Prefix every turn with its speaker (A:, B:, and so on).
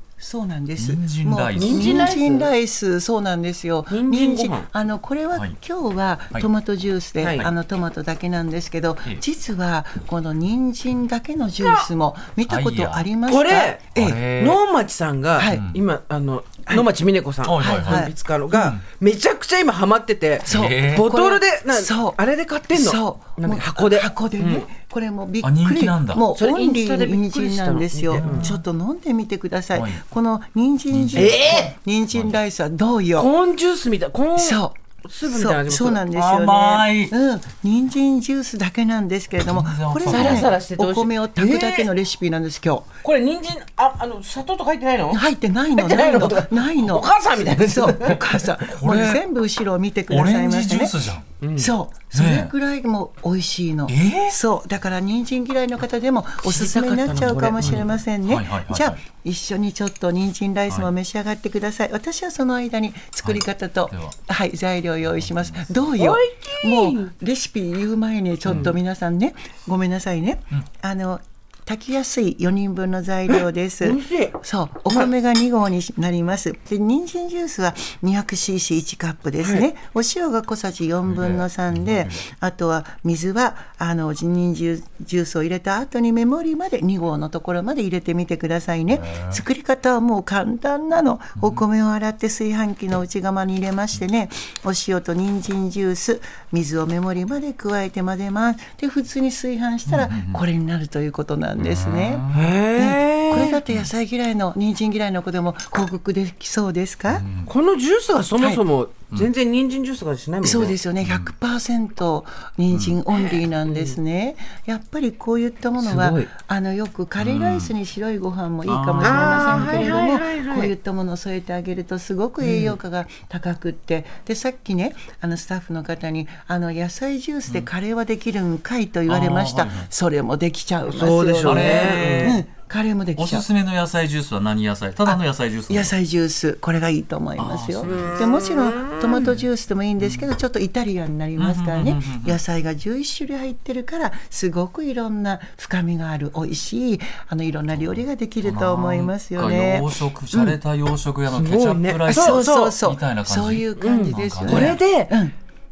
A: そうなんです。
B: 人参ライス
A: もう
C: 人参ライス
A: 人参ライス、そうなんですよ。
C: 人参ご飯
A: あの、これは、
B: はい
A: 今日は
B: はい
A: トマトジュースで、
C: はい
A: あの、トマトだけなんですけど。
B: ええ
A: 実は、この人参だけのジュースも、見たこ
B: はいや
A: とありますか。
C: これ
A: え
B: あ
A: え、
B: れ
C: 能町さんが
A: はい
C: 今あの能町みね子さん
B: はいはい
A: はい
C: 本日家のがめちゃくちゃ今ハマってて
A: そう
B: ええ
C: ボトルで
A: これ
C: な
A: そう
C: あれで買ってんの
A: そう
C: なん
A: も
C: か
A: う
C: 箱で
A: 箱でね、これもびっく
B: あ
A: り
B: 人気なんだ
A: もう
C: それ
A: オンリ
C: インスタで
A: ー
C: び
A: 人
C: っくり
A: 参
C: した
A: な
C: の
A: んですよ、
C: 見て
A: ちょっと飲んでみてください、
B: はい
A: この人参ジュース、
C: え
A: 人参ライスはどうよ、
C: コーンジュースみたいコーン
A: そう。
C: スープみたいな味もす
A: そ
C: る
A: うそうなんですよね。
B: 甘い
A: うん、人参ジュースだけなんですけれども
B: 全然、
A: これ
B: サ
A: が
B: ラ
C: サラして
A: ね、
C: て美
A: お
C: 味しい
A: 米を炊くだけのレシピなんです今日。
C: これ人参ああの砂糖とか入ってないの
A: 入ってないの、
C: 入って
A: な
C: ないい
A: の
C: の、
A: ないの。
C: お母さんみたいな
A: そう、お母さん。
B: こ
A: こ
B: れ
A: れ全部後ろを見てく
B: オ
A: ださ
B: レ
A: い
B: ン
A: ま
B: ジ
A: し
B: ジュ
A: て
B: ー
A: ね。
B: スじゃん。
A: そう、それくらいもう美味しいの。
B: えー
A: そう、だから人参嫌いの方でもおすすめになっちゃうかもしれません
B: 知り
A: ね
B: たかったなこれうんはいはいはいは。い
A: じゃあ一緒にちょっと人参ライスも召し上がってください。私はその間に作り方と
B: はいでは
A: はい材料用意します。どうよ。もうレシピ言う前にちょっと皆さんね、ごめんなさいね。あの炊きやすい4人分の材料です。
C: 美味しい
A: そう、お米が2合になります。で、人参ジュースは 200cc1 カップですね。お塩が小さじ4分の3で、あとは水は、あの、人参ジュジュースを入れた後にメモリーまで2合のところまで入れてみてくださいね。作り方はもう簡単なの。お米を洗って炊飯器の内釜に入れましてね、お塩と人参ジュース、水をメモリーまで加えて混ぜます。で、普通に炊飯したら、これになるということなんですね。
C: へ
A: これだ
C: え
A: って野菜嫌いの人参嫌いの子でも報告できそうですか、
C: このジュースがそもそも全然人参ジュースとかしないもんね
A: そうですよね100%人参オンリーなんですね、やっぱりこういったものは
C: すごい
A: あのよくカレーライスに白いご飯もいいかもしれませんけれど
C: あー
A: も
C: はいはいはいはい
A: こういったものを添えてあげるとすごく栄養価が高くって、でさっきねあのスタッフの方にあの野菜ジュースでカレーはできるんかいと言われました、
B: あーはいはい
A: それもできちゃいますよね
C: そうでしょうね
A: うん、カレーもでき
B: お
A: ちゃう
B: すすめの野菜ジュースは何野菜ただの野菜ジュース
A: 野菜ジュースこれがいいと思いますよでもちろんトマトジュースでもいいんですけどちょっとイタリアンになりますから
B: うん
A: ね
B: うんうんうん
A: 野菜が11種類入ってるからすごくいろんな深みがある美味しいあのいろんな料理ができると思いますよ
B: なん
A: ね
B: か洋食、洒落た洋食屋のケチャップライス、
C: すごい
A: そう
C: ね
A: そうそう
B: みたいな感じ
A: そういう感じですよね
C: これで
A: うん
B: うん